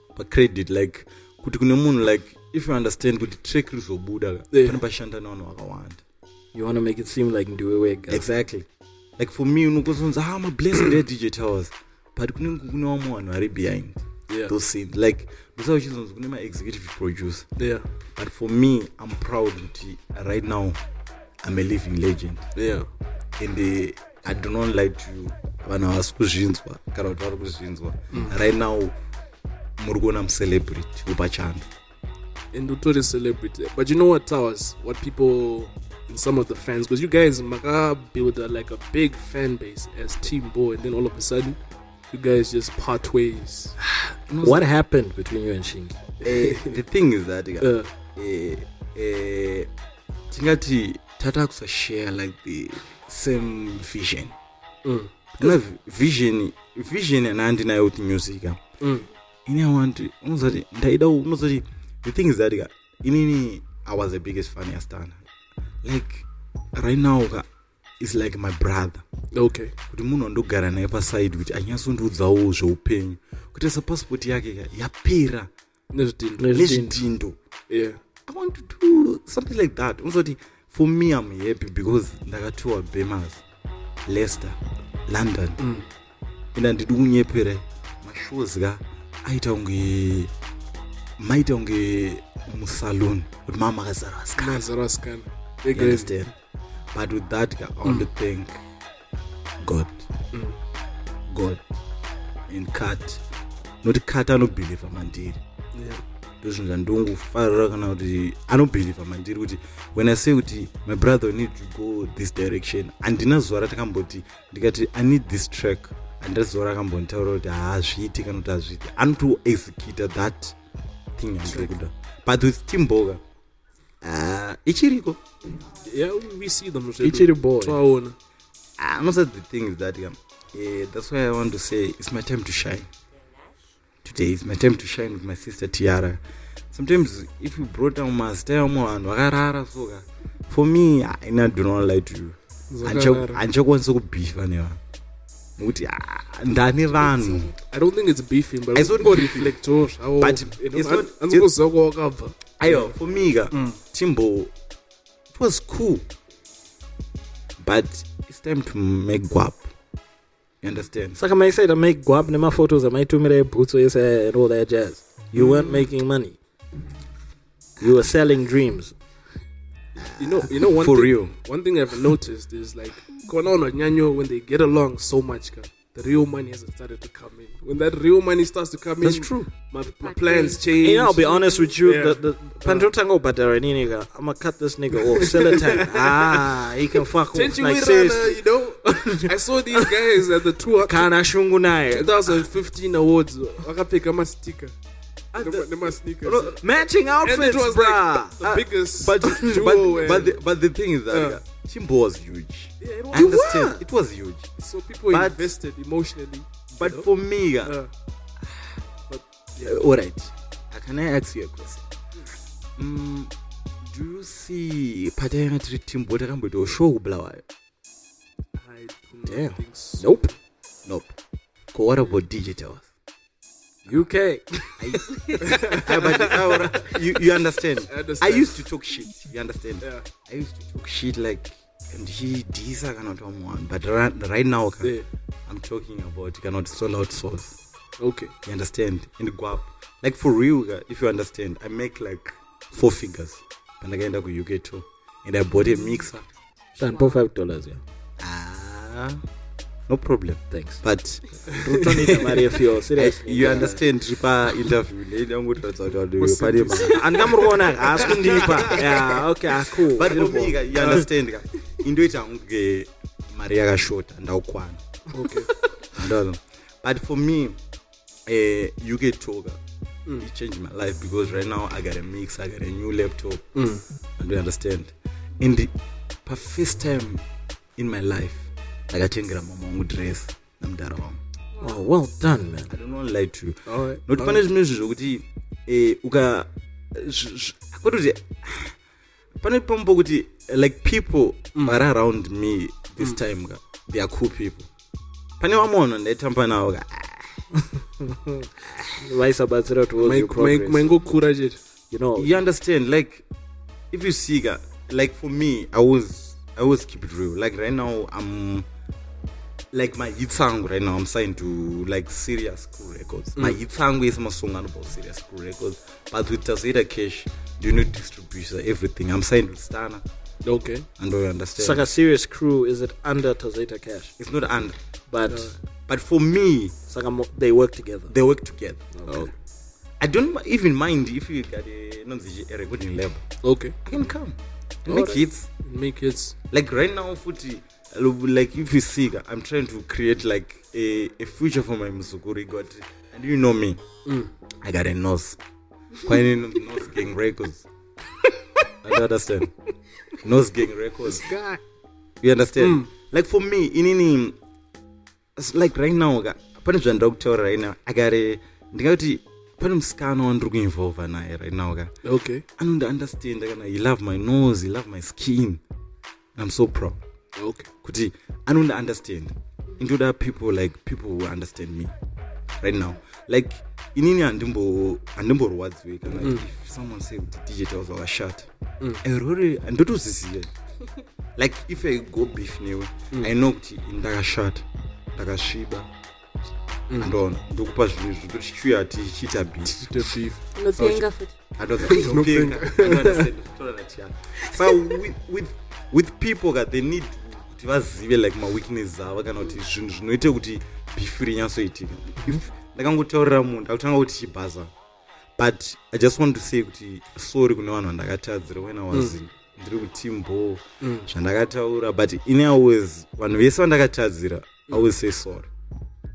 pa credit like kuti kune munhu like if you understand kuti track rizobuda ka, Yeah. pane pashanda nevanhu vakawanda you want to make it seem like ndiwe wega. exactly like for me unokuzonza ah mablessed e dj towers but kunenge kune vamwe vanhu vari behind Yeah. those scenes like ndosaka uchizonzi kune ma-executive producer Yeah. but for me i'm proud kuti right now i'm a living legend Yeah. and uh, i do not like to you vanhu havasi kuzvinzwa kana kuti vari kuzvinzwa right now muri kuona mucelebrity wepachando and utori celebrity but you know what towers what people and some of the fans because you guys maka build a, like a big fan base as team bo and then all of a sudden you guys just part ways What happened between you and Shingi? Eh, the thing is that guys, Uh. eh, eh, tingati tata kuzoshare like the same vision Mm. Kuna vi- vision vision yana handinayo kuti music ah. Mm. ini awanti unozati ndaida unozati the thing is that ka inini i was the biggest fan yastana like right now ka is like my brother okay kuti munhu andogara naye paside kuti anyatsondiudzawo zveupenyu kutarisa pasipoti yake ka yapera nezvidhindo yeah i want to do something like that unozoti for me i'm happy because ndakatiwa bemers leicester london Mm. and handidi kunyepera mashows ka aita kunge maita kunge musalon kuti maa makazara vasikana Nazaraskan. you understand but with that ka, i want to thank god Mm. god and cut not cut anobhilivha mandiri yeah ndozvinhu zvandongofarira kana kuti anobhirivha mandiri kuti when i say kuti my brother we need to go this direction handina zuva ratakamboti ndikati i need this track handina zuva rakambonditaurira kuti haazviiti kana kuti hazviiti anotoexecuta that thing yandiri kuda but with timboka ah, ichiriko yeah we see them ichiri boy twaona Ah, most of the thing is that yeah, eh, that's why i want to say it's my time to shine today is my time to shine with my sister tiara sometimes if you brought down mazita yamwe vanhu vakarara soka for me ina do not lie to you Zvakarara. handichakwanisa kubhifa nevanhu nokuti ah, ndane vanhu i don't think it's beefing but It's not- ringoreflector zvavo But You know, it's han- not- handizoziva kwawakabva aiwa for me ka timbo it was cool but it's time to make guap you understand saka maisaita make go up nemafotos amaitumira ebhutsu yese and all that jazz you weren't making money you were selling dreams you know you know one For thing, real. one thing i've noticed is like kona vanhanyanyo when they get along so much ka the real money has started to come in when that real money starts to come in That's true. my, my plans change You know, I'll be honest with you. The, the Yeah. Pantotango Batara nigga. I'm gonna cut this nigga off. Sell it time. ah, he can fuck off. Chenchi Like Wirana, seriously. you know, I saw these guys at the tour. Kana shungu naye. 2015 awards. Wakapika ma sticker. Ah, Nema sneakers. matching And it outfits, was bruh. like the biggest Uh, but duo. but, and- but, the, but the thing is that Yeah. Timbo was huge. Yeah, it I was- understand. It was huge. so people but- invested emotionally. But you know? for me, uh, Yeah. But, yeah. all right. Uh, Can I ask you a question? Mm, do you see Pataya treat Timbo Takambo show Blawayo? I do not Damn. think so. Nope. Nope. Ko what about DJ Towers? UK. Yeah, but, uh, you, you understand. I I understand. used to talk shit. You understand? Yeah. I used to talk shit like and he these are cannot one. But right, right now can- Yeah. I'm talking about cannot sell out souls. Okay. You understand? And guap. Like for real, guy, if you understand, I make like four figures. And I get into UK too. And I bought a mixer. Sean, put five dollars. Yeah. Ah, no problem. Thanks. But Don't need to marry a few. eh, Seriously. you understand tripa interview lady I'm going to talk about the party man. Angamurona. Ask Kundipa. Yeah. Okay. ah, Cool. but for Beautiful. me ka- you understand ka indoita kunge mari yakashota ndaukwana Ndaona. but for me eh, uk toka it changed my life because right now i got a mix i got a new laptop and you understand in the per first time in my life ndakatengera mama wangu dress namudara wangu Oh, well done, man. i don't want to lie to you All right. not pane zvimwe zvinhu zvokuti eh, uka zv- zv- kwatoti pane pamwe pokuti like people vari around me this time ka they are cool people pane vamwe vanhu ndaitamba navo ka Vaisabatsira towards your Make, make, progress. mango kura jet. You know. you understand like if you see ka like for me i always i always keep it real like right now i'm like my hits angu right now i'm signed to like serious school records my hits angu is masong about serious school records but with tazoita cash do not distribution everything i'm signed with stana Okay. and do you understand Saka serious crew is it under Tazeta Cash, it's not under but but for me Saka mo- they work together. they work together i don't mi- even mind if you got a, nonzi- a recording label Okay. i can come and All make right. hits Make it. like right now futhi like if you see i'm trying to create like a, a future for my musukuri god and you know me i got a nose quite a nose gang records i don't understand nose gang records you understand like for me inini it's like right now ka- pane zvandira kutaura right now akare ndingati pane musikana wandiri kuinvolva naye right now ka Okay. anondiunderstanda kana he love my nose he love my skin i'm so proud Okay. kuti anondiunderstand intoda people like people who understand me right now like inini handimbo- handimborwadziwi kana if someone say kuti digitals wakashata irori handotozviziva like if i go beef newe i know kuti ini ndakashata ndakasviba andoona ndokupa zvinhu zvekutoti shuya tichiita beef The beef. Notenga foot. anothenga so with, with, with people ka they need kuti vazive like uh, maweakness ava kana kuti zvinhu zvinoite kuti bhifu rinyatsoitika If ndakangotaurira munhu ndakutanga kuti chibhaza but i just want to say kuti sorry kune vanhu vandakatadzira when i was ndiri kutimbo Mm. zvandakataura but in always vanhu vese vandakatadzira i will say sorry